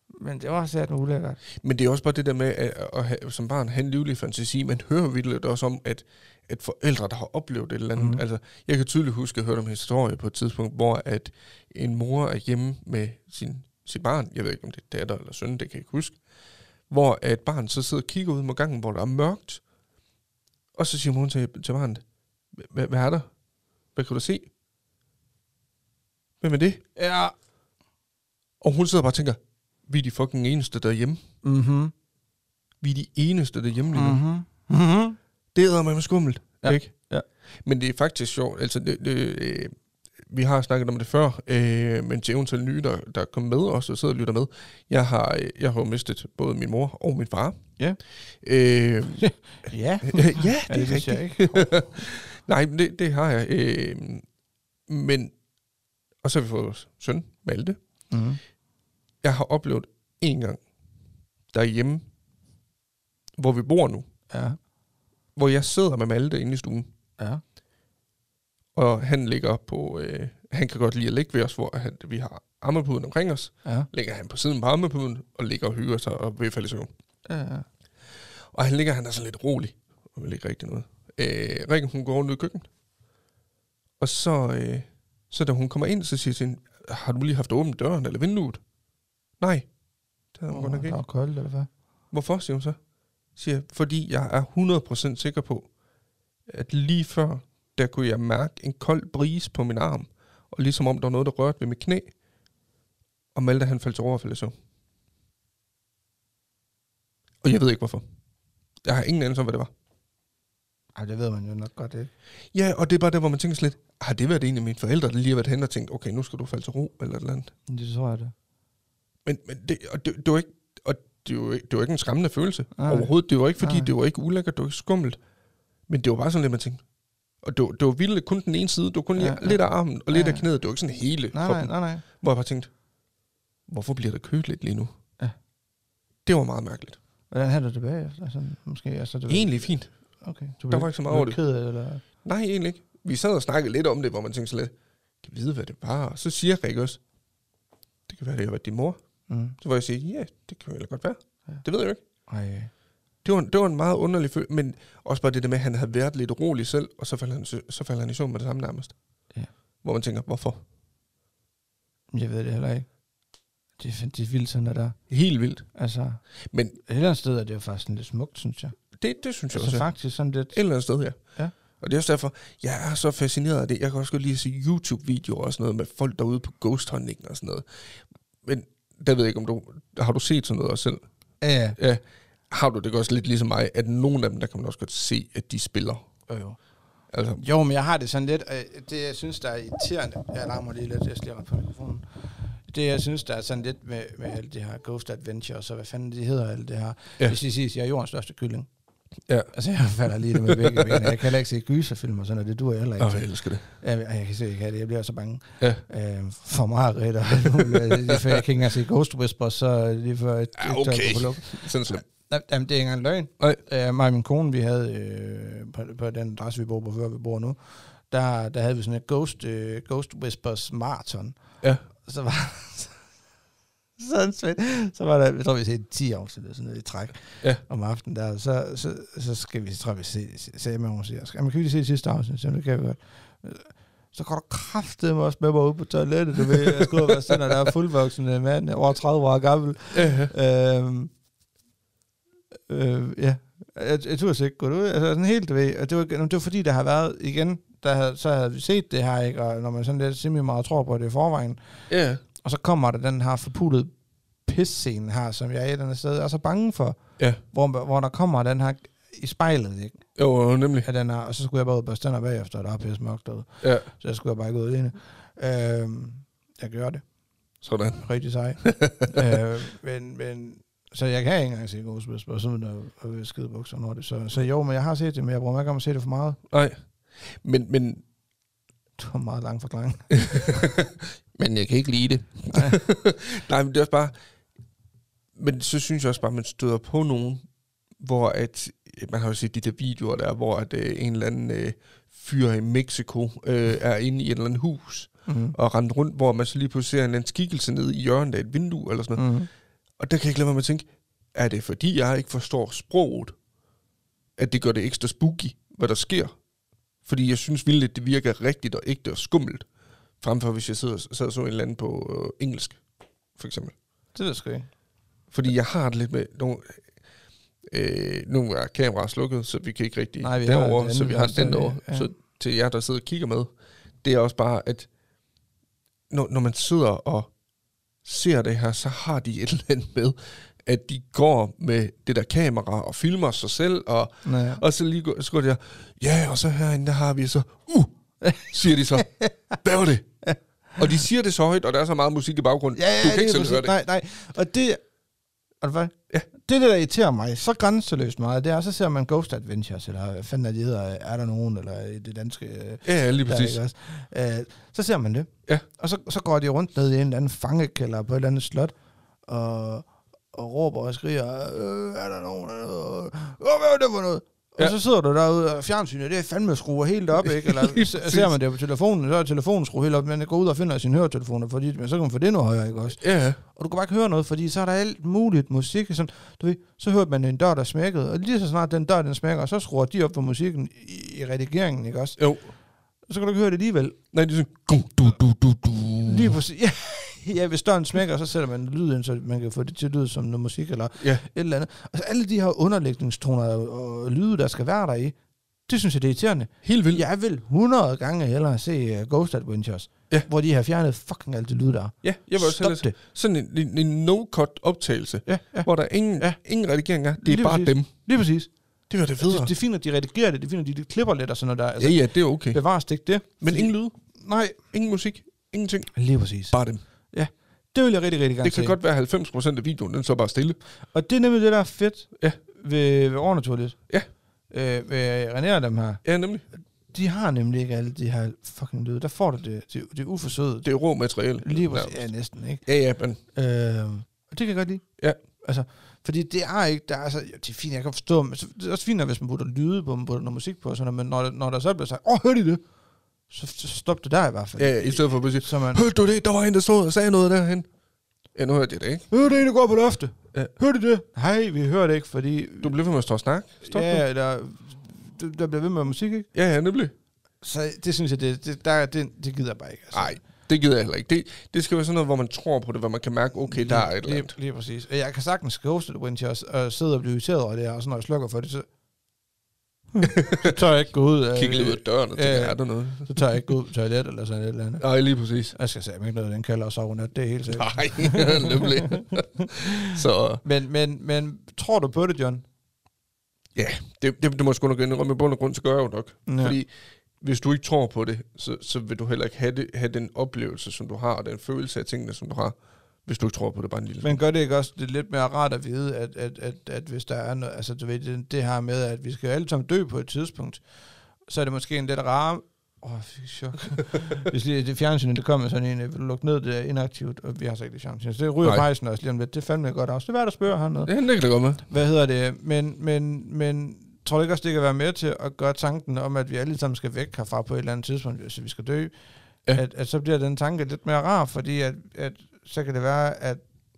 Men det var sat med ulækkert. Men det er også bare det der med at, at have, som barn have en livlig fantasi. Man hører vildt også om, at, at forældre, der har oplevet et eller andet. Mhm. Mm. Altså, jeg kan tydeligt huske, at jeg hørte om en historie på et tidspunkt, hvor at en mor er hjemme med sin, sit barn. Jeg ved ikke, om det er datter eller søn, det kan jeg ikke huske. Hvor at barnet så sidder og kigger ud mod gangen, hvor der er mørkt. Og så siger moren til, til barnet, "Hva- hvad er der? Hvad kan du se? Hvem er det? Ja. Og hun sidder bare og tænker, vi er de fucking eneste derhjemme. Mhm. Vi er de eneste derhjemme lige nu. Mhm. Mhm. Det er med skummelt, Ja, ikke? ja. Men det er faktisk sjovt. Altså, det, det, øh, vi har snakket om det før, øh, men til eventuelt nye, der, der kom med os og sidder og lytter med. Jeg har, øh, jeg har jo mistet både min mor og min far. Ja. Øh, Ja. ja, det er Ja, det vidste rigtigt. jeg ikke. Nej, men det, det har jeg. Øh, men, og så har vi fået vores søn, Malte. Mhm. Jeg har oplevet en gang derhjemme, hvor vi bor nu, Ja. hvor jeg sidder med Malte inde i stuen. Ja. Og han ligger på... Øh, han kan godt lide at ligge ved os, hvor han, vi har ammepuden omkring os. Ja. Ligger han på siden på ammepuden, og ligger og hygger sig og vil falde i søvn. Ja. Og han ligger, han er sådan lidt rolig. Og vil ikke rigtig noget. Øh, Rikke, hun går ned i køkkenet. Og så, øh, så da hun kommer ind, så siger jeg til hende, har du lige haft åbent døren eller vinduet? Nej. Det havde hun godt nok Det ikke. var koldt, eller hvad? Hvorfor, siger hun så? Siger, jeg, fordi jeg er 100% sikker på, at lige før, der kunne jeg mærke en kold bris på min arm, og ligesom om der var noget, der rørte ved mit knæ, og Malte han faldt til overfald så. Og jeg ved ikke hvorfor. Jeg har ingen anelse om, hvad det var. Ej, det ved man jo nok godt, ikke? Ja, og det er bare der, hvor man tænker sådan lidt, har det været en af mine forældre, der lige har været hen og tænkt, okay, nu skal du falde til ro, eller et eller andet. Det tror jeg det. Men, men det, og det, det var ikke, og det, var, ikke- det var ikke en skræmmende følelse Nej. Nej. overhovedet. Det var ikke, fordi Nej. Nej. det var ikke ulækkert, det var ikke skummelt. Men det var bare sådan lidt, man tænkte. Og det var, det var vildt kun den ene side. Det var kun Ja, ja, ja. lidt af armen og lidt Ja, af ja. knæet. Det var ikke sådan hele Nej, nej, kroppen. nej, nej. Hvor jeg bare tænkte, hvorfor bliver der køligt lige nu? Ja. Det var meget mærkeligt. Hvordan havde du det tilbage? Altså, måske, altså, det Egentlig fint. Okay. Du var ikke så meget over det. Ked af, det, eller? Nej, egentlig ikke. Vi sad og snakkede lidt om det, hvor man tænkte så lidt, kan vide, hvad det var? Og så siger Rikke også, det kan være, det har været din mor. Mm. Så var jeg sige, ja, det kan jo heller godt være. Ja. Ja. Det ved jeg jo ikke. Ej. Det var, en- det var en meget underlig følelse, men også bare det der med, at han havde været lidt rolig selv, og så falder han, sø- så falder han i søvn med det samme nærmest. Ja. Hvor man tænker, hvorfor? Jeg ved det heller ikke. Det er, fan- det er vildt sådan, at der... Helt vildt. Altså, Men et eller andet sted er det jo faktisk sådan lidt smukt, synes jeg. det, det synes jeg Altså også. er- faktisk sådan lidt... Et eller andet sted, ja. Ja. Og det er også derfor, jeg er så fascineret af det. Jeg kan også godt lide at se YouTube-videoer og sådan noget med folk derude på ghost hunting og sådan noget. Men der ved jeg ikke, om du... Har du set sådan noget også selv? Ja, Ja. Har du det også lidt ligesom mig, at nogle af dem, der kan man også godt se, at de spiller? jo, jo. Altså, Jo, men jeg har det sådan lidt... øh, Det, jeg synes, der er irriterende... Jeg larmer lige lidt, jeg skal lige rette på mikrofonen. Det, jeg synes, der er sådan lidt med, med alt det her Ghost Adventure, og så hvad fanden det hedder, alt det her. Ja. Ja. Hvis I siger, at jeg er jordens største kylling. ja. Altså, jeg falder lige lidt med begge ben. Jeg kan heller ikke se gyserfilm og sådan noget. Det duer jeg heller ikke. Åh, jeg Okay. elsker det. Jeg, jeg kan se, jeg kan det. Jeg bliver så bange. Ja. øh, for meget ret, og alt muligt. Det er lige før jeg kan ikke engang se Ghost Whisperer, så lige før et, Ah, et tør okay. på luk. Sådan slemt. Nej, Jamen, det er ikke engang løgn. Nej. Øh, mig og min kone, vi havde øh, på, på, den adresse, vi bor på, før vi bor nu, der, der havde vi sådan et Ghost, øh, Ghost Whispers marathon. Ja. Så var sådan svært. Så var der, jeg tror, vi set 10 afsnit eller sådan noget i træk Ja. om aftenen der. Så, så, så skal vi, tror jeg, vi se, se med, hun siger, skal, "Jamen, kan vi lige se det sidste afsnit? Så det kan vi godt. Øh, Så går du kraftedeme også med mig ud på toilettet, du ved, jeg skulle være sådan, at der er fuldvoksen øh, mand, over 30 år gammel, Ja, ja. Øhm, øh, ja, jeg, jeg turde altså ikke gå ud. Altså sådan helt, du ved, og det var, det var fordi, der har været, igen, der havde, så havde vi set det her, ikke? og når man sådan lidt simpelthen meget tror på det i forvejen, ja. og så kommer der den her forpulede pisscene her, som jeg et eller andet sted er så bange for, ja. hvor, hvor der kommer den her i spejlet, ikke? Jo, jo, nemlig. Af den her, og så skulle jeg bare ud på stænder bagefter, og der er pisse mørkt derude, Ja, så jeg skulle bare ikke ud alene. Øhm, jeg gør det sådan. rigtig sej. øh, men, men, så jeg kan ikke engang se Ghostbusters, sådan der og skide bukser når det. Så, så jo, men jeg har set det, men jeg bruger mig ikke om at se det for meget. Nej. Men, men, Det var en meget lang forklaring. men jeg kan ikke lide det. Nej. Nej, men det er også bare... Men så synes jeg også bare, at man støder på nogen, hvor at... Man har jo set de der videoer der, hvor at, øh, en eller anden øh, fyr i Mexico øh, er inde i et eller andet hus Mm. og render rundt, hvor man så lige pludselig ser en eller anden skikkelse nede i hjørnet af et vindue eller sådan noget. Mm. Og der kan jeg ikke lade være med at tænke, er det fordi, jeg ikke forstår sproget, at det gør det ekstra spooky, hvad der sker? Fordi jeg synes vildt, at det virker rigtigt og ægte og skummelt, fremfor hvis jeg sidder, sad og så en eller anden på øh, engelsk, for eksempel. Det ved jeg sgu ikke. Fordi jeg har det lidt med nogle... Øh, nu er kameraet slukket, så vi kan ikke rigtig Nej, Nej, vi har derovre, den så vi anden har også, den så vi- derovre. ja. Ja. Så til jer, der sidder og kigger med, det er også bare, at når, når man sidder og ser det her, så har de et eller andet med, at de går med det der kamera og filmer sig selv, og, Nej. og så lige gå- så går de her, ja, og så herinde, der har vi så, uh, siger de så, hvad var det? Og de siger det så højt, og der er så meget musik i baggrunden, du kan ikke selv høre det. Nej, nej. Og det, og hvad? Ja. Det, er det, der irriterer mig så grænseløst meget, det er, så ser man Ghost Adventures, eller hvad fanden er de hedder, er der nogen, eller i det danske... øh, Ja, ja, lige der, præcis. ikke også? Øh, så ser man det. Ja. Og så, så går de rundt ned i en eller anden fangekælder på et eller andet slot, og, og råber og skriger, øh, er der nogen? Øh, hvad er det for noget? Ja. Ja. Og så sidder du derude, og fjernsynet, det er fandme skruer helt op, ikke? Eller Lige se- præcis. ser man det på telefonen, så er telefonen skruet helt op, men går ud og finder sine høretelefoner, fordi, men så kan man få det noget højere, ikke også? Ja, ja. og du kan bare ikke høre noget, fordi så er der alt muligt musik. og Sådan, du ved, så hørte man en dør, der smækkede, og lige så snart den dør, den smækker, så skruer de op for musikken i, i redigeringen, ikke også? Jo. Så kan du ikke høre det alligevel. Nej, det er sådan, du, du, du, du, du. Lige præcis. Ja, ja, hvis døren smækker, så sætter man lyd ind, så man kan få det til at lyde som noget musik eller et Ja, eller andet. Altså alle de her underlægningstoner og, og lyde, der skal være der i, det synes jeg, det er irriterende. helt vildt. Jeg vil 100 gange hellere se uh, Ghost Adventures, Ja. hvor de har fjernet fucking alt det lyd, der er. Ja, jeg vil også Stop hellere det. sådan en, en, en no-cut optagelse, Ja, ja, hvor der ingen, Ja. ja. ingen redigering er. Det er Lige bare præcis. dem. lige præcis. Det var det Altså, Det, det er fint, at de redigerer det, det er fint, at de, de klipper lidt og sådan noget der. Altså, Ja, ja, det er okay. Bevares det ikke det? Men ingen lyd, Nej, ingen musik, ingenting. lige præcis. Bare dem. Ja, Det vil jeg rigtig, rigtig gerne Det se. kan godt være, at 90% af videoen, den så bare stille. Og det er nemlig det, der er fedt Ja. ved, ved overnaturligt. Ja. Øh, ved René og dem her. Ja, nemlig. De har nemlig ikke alle de her fucking lyde. Der får du det, det, det uforsøget. Det er rå materiale. Lige præcis. nærmest. Ja, næsten, ikke? Ja, ja, men Øh, og det kan jeg godt lide. Ja. Altså, fordi det er ikke, der er så, jo, det er fint, jeg kan forstå, men så- det er også fint, at hvis man putter lyde på, man putter noget musik på, og sådan, noget, men når, der- når der så bliver sagt, åh, hørte I det? Så, så stop det der i hvert fald. ja, ja, i stedet for at bare sige, Så man, hørte du det? Der var en, der stod og sagde noget derhen. Ja, nu hørte jeg det, ikke? hørte det, der går på loftet? Ja. Hørte I det? Nej, vi hører det ikke, fordi... Du blev ved med at stå og snakke. Stop nu. ja, der, der, der bliver ved med musik, ikke? Ja, ja, nemlig. Altså- Så det synes jeg, det, det, der, det, det gider jeg bare ikke. altså. Nej, det gider jeg heller ikke. Det, det skal være sådan noget, hvor man tror på det, hvor man kan mærke, okay, der er et eller lige, andet. lige, præcis. Og Jeg kan sagtens ghoste det, mens jeg s- og sidder og bliver irriteret over det her, og så når jeg slukker for det, så... så tør jeg ikke gå ud af... Kigge lige ud af døren og Ja, tænke, ja. er der noget? Så tør jeg ikke gå ud på toilet eller sådan et eller andet. Øh, Nej, lige præcis. Jeg skal sige, ikke noget, den kalder os overnat, det er helt sikkert. Nej, nemlig. Så Men, men, men tror du på det, John? ja, det, det, det må jeg sgu nok indrømme. I bund og grund, så gør jeg jo nok. Ja. Fordi hvis du ikke tror på det, så, så vil du heller ikke have, det, have den oplevelse, som du har, og den følelse af tingene, som du har, hvis du ikke tror på det bare en lille Men gør det ikke også det er lidt mere rart at vide, at, at, at, at hvis der er noget, altså du ved, det, det her med, at vi skal alle sammen dø på et tidspunkt, så er det måske en lidt rar... Åh, oh, fik chok. hvis lige det fjernsynet, det kommer sådan en, øh, vil du lukke ned, det er inaktivt, og vi har så ikke det chance. Så det ryger Nej. pejsen også lige om lidt. Det er fandme et godt også. Det er værd at spørge hernede. Ja, det kan det godt med. Hvad hedder det? Men, men, men tror du ikke også, det kan være med til at gøre tanken om, at vi alle sammen skal væk herfra på et eller andet tidspunkt, hvis vi skal dø? Ja. Ja. At, at så bliver den tanke lidt mere rar, fordi at, at så kan det være, at